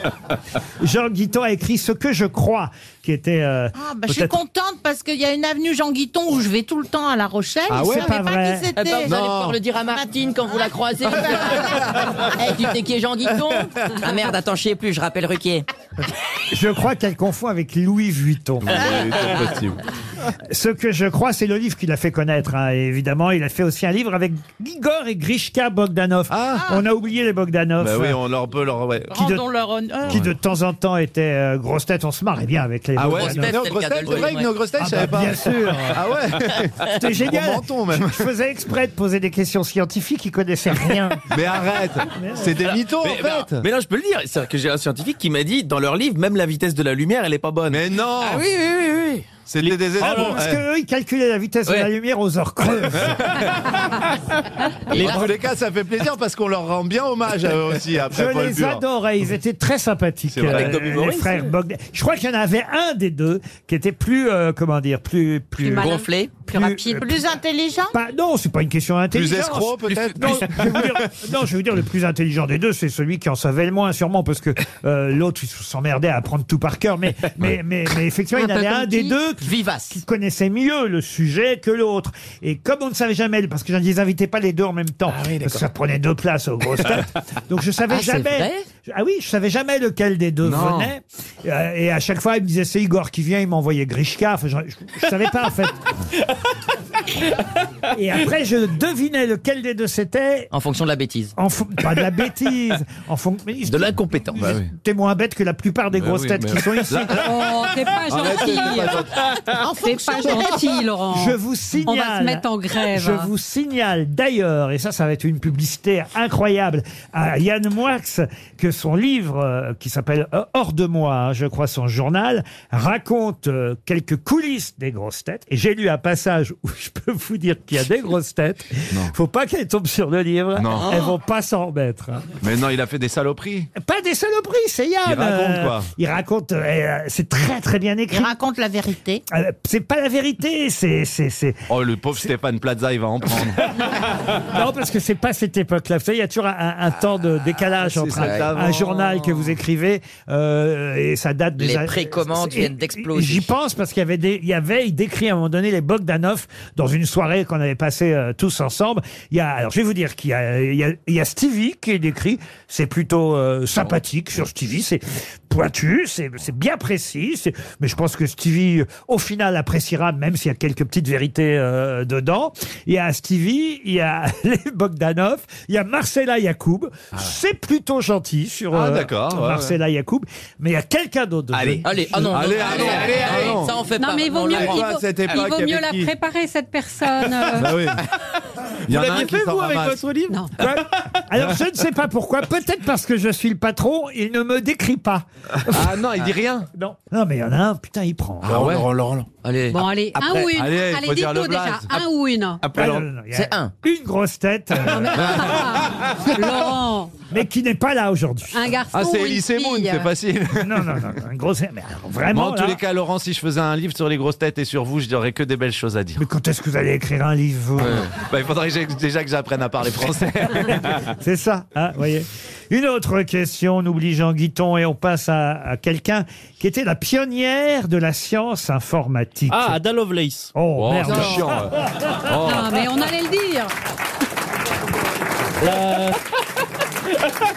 Jean Guiton a écrit Ce que je crois, qui était. euh, Ah, bah, je suis peut-être- contente parce qu'il y a une avenue Jean Guiton où je vais tout le temps à La Rochelle. Ah je ouais, savais pas pas, vrai. qui Eh ben, c'était. vous allez pouvoir le dire à Martine quand vous la croisez. Eh, tu sais qui est Jean Guiton Ah merde, attends, je sais plus, je rappelle Ruquier. Je crois qu'elle confond avec Louis Vuitton. Ce que je crois, c'est le livre qu'il a fait connaître, hein, et évidemment. Il a fait aussi un livre avec Igor et Grishka Bogdanov. Ah. On a oublié les Bogdanov. Ah. Bah oui, on leur peut leur. ouais. Qui de- Rendons leur Oh. honneur. qui de temps en temps était euh, grosse tête. On se marrait bien avec les. Ah ouais, Bogdanov. Néo Grosse Tête, c'est vrai que Néo Grosse Tête, Ah je savais bah, pas. Bien sûr. Ah ouais C'était génial. Au menton, même. Je faisais exprès de poser des questions scientifiques, ils connaissaient rien. Mais arrête C'est des mythos, en mais, ben, fait Mais non, je peux le dire. C'est que j'ai un scientifique qui m'a dit dans leur livre, même la vitesse de la lumière, elle est pas bonne. Mais non Ah oui, oui, oui, oui. C'était des Ah énormes. bon, parce Ouais. qu'eux, ils calculaient la vitesse de Ouais. la lumière aux heures creuses. En tous les cas, ça fait plaisir parce qu'on leur rend bien hommage à eux Ah, aussi après Je Paul les Bure. adorais, ils étaient très sympathiques. euh, C'est vrai. Avec Tommy les Maurice, frères Bogdan. Je crois qu'il y en avait un des deux qui était plus, euh, comment dire, plus, plus, malin. Gonflé. plus, euh, Plus, intelligent Pas, non, c'est pas une question d'intelligence. escroc, peut-être non, je vais vous dire- non, je vais vous dire, le plus intelligent des deux, c'est celui qui en savait le moins, sûrement, parce que euh, l'autre, il s'emmerdait à apprendre tout par cœur. Mais, mais, mais, mais effectivement, il y en Un peu avait un comme des qui deux qui, qui connaissait mieux le sujet que l'autre. Et comme on ne savait jamais, parce que je ne les invitais pas les deux en même temps, parce que ça prenait deux places aux grosses têtes, donc je savais Ah, c'est jamais. vrai ah oui, je savais jamais lequel des deux Non. venait. Euh, Et à chaque fois, il me disait c'est Igor qui vient, il m'envoyait Grishka. Enfin, je, je- je savais pas en fait. Et après, je devinais lequel des deux c'était. En fonction de la bêtise. En fon- pas de la bêtise, en fon- mais ils- De l'incompétence. ils étaient moins bêtes que la plupart des Bah grosses oui, têtes mais- qui sont ici. Là- Oh, t'es pas gentil. hein. En T'es fonction pas de la- gentil, Laurent. Je vous signale. On va se mettre en grève. Je vous signale d'ailleurs, et ça, ça va être une publicité incroyable, à Yann Moix, que son livre, euh, qui s'appelle euh, Hors de moi, hein, je crois, son journal, raconte euh, quelques coulisses des grosses têtes. Et j'ai lu un passage où je peux vous dire qu'il y a des grosses têtes. Faut pas qu'elles tombent sur le livre. Non. Elles vont pas s'en remettre. hein. Mais non, il a fait des saloperies. Pas des saloperies, c'est Yann. Il raconte euh, quoi Il raconte, euh, c'est très très bien écrit. Il raconte la vérité. Euh, C'est pas la vérité, c'est c'est c'est Oh, le pauvre Stéphane Plaza, il va en prendre. Non, parce que c'est pas cette époque-là. Vous savez, il y a toujours un, un- un temps de Ah, décalage entre celle un, d'avant. un journal que vous écrivez euh, et ça date des Les a- précommandes et- viennent d'exploser. J'y pense parce qu'il y avait, des, il y avait, il décrit à un moment donné les Bogdanov dans une soirée qu'on avait passée euh, tous ensemble. Il y a, alors je vais vous dire qu'il y a, il y a, il y a Stevie qui est décrit. C'est plutôt euh, sympathique sur Stevie. C'est pointu, c'est c'est bien précis. c'est- Mais je pense que Stevie, euh, au final, appréciera même s'il y a quelques petites vérités euh, dedans. Il y a Stevie, il y a les Bogdanov, il y a Marcella Yacoub. C'est plutôt gentil sur Ah, euh, d'accord, ouais, ouais. Marcella Yacoub. Mais il y a quelqu'un d'autre. dedans. Allez. Allez, ah non, non, Allez, non, ah non, non, Eh, allez, non, allez, ça on fait Non, pas. mais il vaut On miût- la- il à vaut- cette il époque vaut mieux avec la qui Bah préparer, cette personne. euh. Bah oui. Il y en a un l'aviez qui fait, s'en vous, avec ramasse. votre livre Non. Quoi Alors, je ne sais pas pourquoi. Peut-être parce que je suis le patron, il ne me décrit pas. Ah non, il dit rien. Non. Non, mais il y en a un, putain, il prend. Ah ouais. Laurent, Laurent, Laurent. Allez. Bon, allez, un ou une. Allez, dites-nous déjà. Un ou une. Ah, non, non, non, il y a C'est un. Une grosse tête. euh, Laurent. Mais qui n'est pas là aujourd'hui. Un garçon. Ah, c'est ou une Elise et Moon, fille. c'est facile. Non, non, non, non, une grosse tête. Mais alors, vraiment. Moi, en tous là- les cas, Laurent, si je faisais un livre sur les grosses têtes et sur vous, je n'aurais que des belles choses à dire. Mais quand est-ce que vous allez écrire un livre vous Bah, il faudrait que j'ai- déjà que j'apprenne à parler français. C'est ça, hein, voyez. Une autre question, on oublie Jean Guiton et on passe à, à quelqu'un qui était la pionnière de la science informatique. Ah, Ada Lovelace. Oh, merde. hein. Non, mais on allait le dire. La-